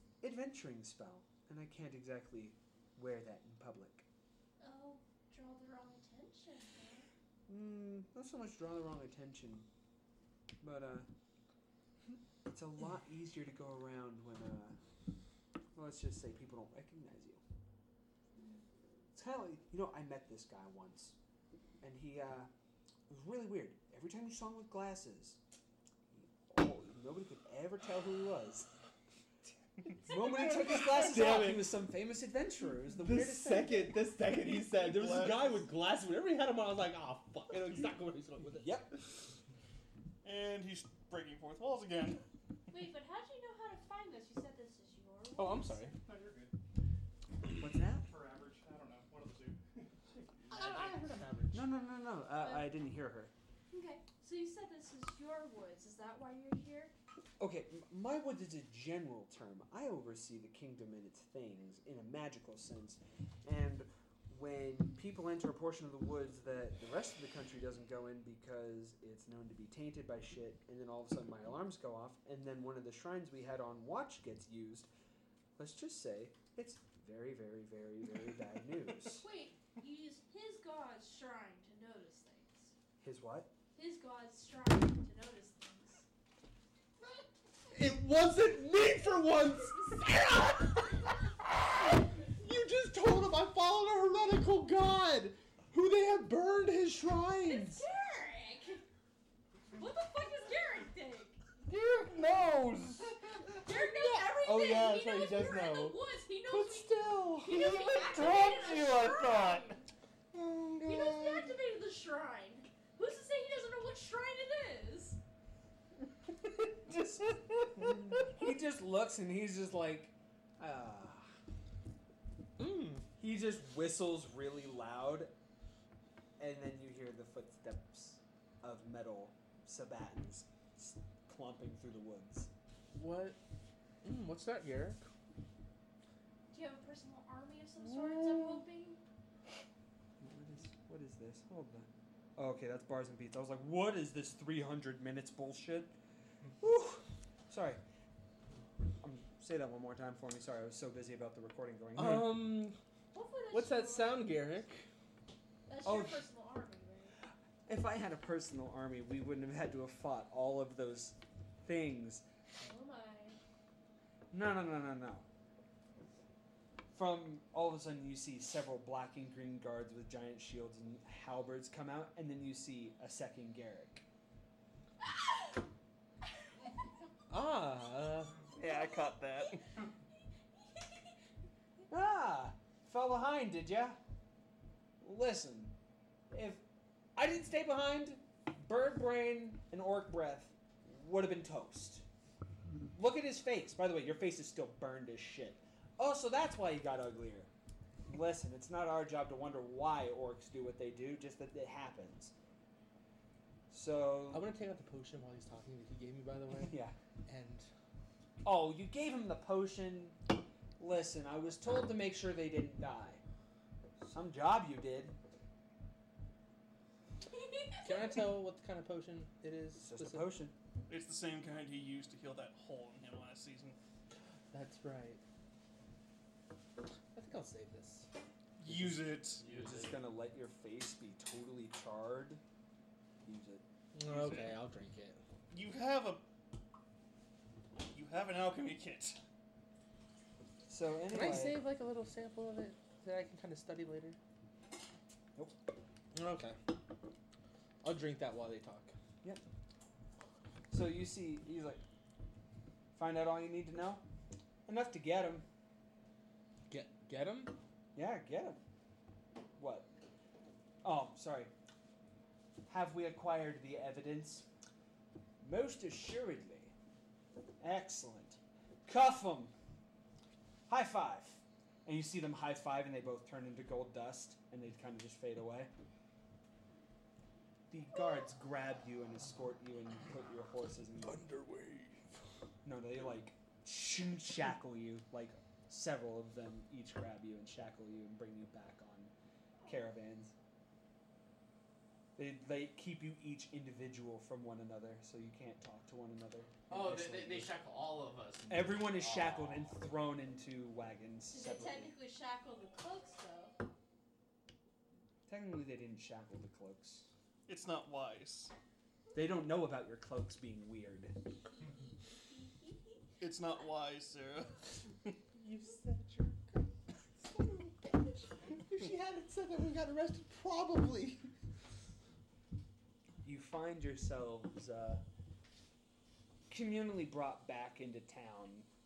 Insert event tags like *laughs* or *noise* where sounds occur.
adventuring spell, and I can't exactly wear that in public. Oh, draw the wrong attention. Mm, not so much draw the wrong attention, but uh, it's a lot easier to go around when uh, well, let's just say people don't recognize you. It's kind of like you know I met this guy once, and he uh, was really weird. Every time you saw him with glasses, he, oh, nobody could ever tell who he was. The moment he took his *laughs* glasses Damn off, it. he was some famous adventurer. It was the, The weirdest thing. second, the second he said there was a guy Glasses. with glasses. Whenever he had him on, I was like, "Oh fuck!" I know exactly where he's going with it. Yep. And he's breaking fourth walls again. Wait, but how do you know how to find this? You said this is yours. Oh, I'm sorry. No, you're good. What's that? For average, I don't know, one of the two. I, *laughs* I heard an average. No, no, no, no. Uh, I didn't hear her. Okay, so you said this is your woods. Is that why you're here? Okay, my woods is a general term. I oversee the kingdom and its things in a magical sense. And when people enter a portion of the woods that the rest of the country doesn't go in because it's known to be tainted by shit, and then all of a sudden my alarms go off, and then one of the shrines we had on watch gets used, let's just say it's very, very, very, very bad *laughs* news. Wait, you used his god's shrine to notice things. His what? His god's shrine to notice things. It wasn't me for once. Sarah! you just told him I followed a heretical god who they have burned his shrines. It's shrines. Garrick! What the fuck does Garrick think? Garrick knows. Garrick knows everything! Oh, yeah, he that's right, he does we're in the know. woods! He knows But we, still, he knows we activated a shrine! Oh, He knows we God. Oh, activated the shrine! Who's to say he doesn't know what shrine it is? Just- He just looks and he's just like, ah. Mm. He just whistles really loud, and then you hear the footsteps of metal sabatons s- clomping through the woods. What? Mm, what's that, Garrick? Do you have a personal army of some sorts? I'm hoping. What is, what is this? Hold on. Oh, okay, that's bars and beats. I was like, what is this 300 minutes bullshit? Whew. Sorry. Um, say that one more time for me. Sorry, I was so busy about the recording going. "Hmm." Um, Hopefully that's what's that sound, Garrick? That's Oh, your sh- personal army, right? if I had a personal army, we wouldn't have had to have fought all of those things. Oh my. No, no, no, no, no. From all of a sudden, you see several black and green guards with giant shields and halberds come out, and then you see a second Garrick. Ah, uh, yeah, I caught that. *laughs* Ah, fell behind, did ya? Listen, if I didn't stay behind, bird brain and orc breath would have been toast. Look at his face. By the way, your face is still burned as shit. Oh, so that's why he got uglier. Listen, it's not our job to wonder why orcs do what they do, just that it happens. So, I'm gonna take out the potion while he's talking that he gave me, by the way. *laughs* yeah. And Oh, you gave him the potion. Listen, I was told to make sure they didn't die. Some job you did. *laughs* can I tell what kind of potion it is? It's just a specific- potion. It's the same kind he used to heal that hole in him last season. That's right. I think I'll save this. Use it. You're just gonna let your face be totally charred. Use it. Okay, I'll drink it. You have a. You have an alchemy kit. So anyway, Can I save like a little sample of it that I can kind of study later? Nope. Okay. I'll drink that while they talk. Yep. So you see, he's like, find out all you need to know. Enough to get him. Get get him. Yeah, get him. What? Oh, sorry. Have we acquired the evidence? Most assuredly. Excellent. Cuff them. High five. And you see them high five, and they both turn into gold dust, and they kind of just fade away. The guards grab you and escort you, and put your horses in. Thunderwave. No, they like shackle you. Like several of them each grab you and shackle you and bring you back on caravans. They, they keep you each individual from one another, so you can't talk to one another. Oh, they, they, they shackle all of us. Everyone is oh. shackled Aw. and thrown into wagons Did they separately. technically shackle the cloaks though? Technically, they didn't shackle the cloaks. It's not wise. They don't know about your cloaks being weird. *laughs* It's not wise, Sarah. You said you're good. Son of a bitch. If she hadn't said that, we got arrested. Probably. You find yourselves uh, communally brought back into town.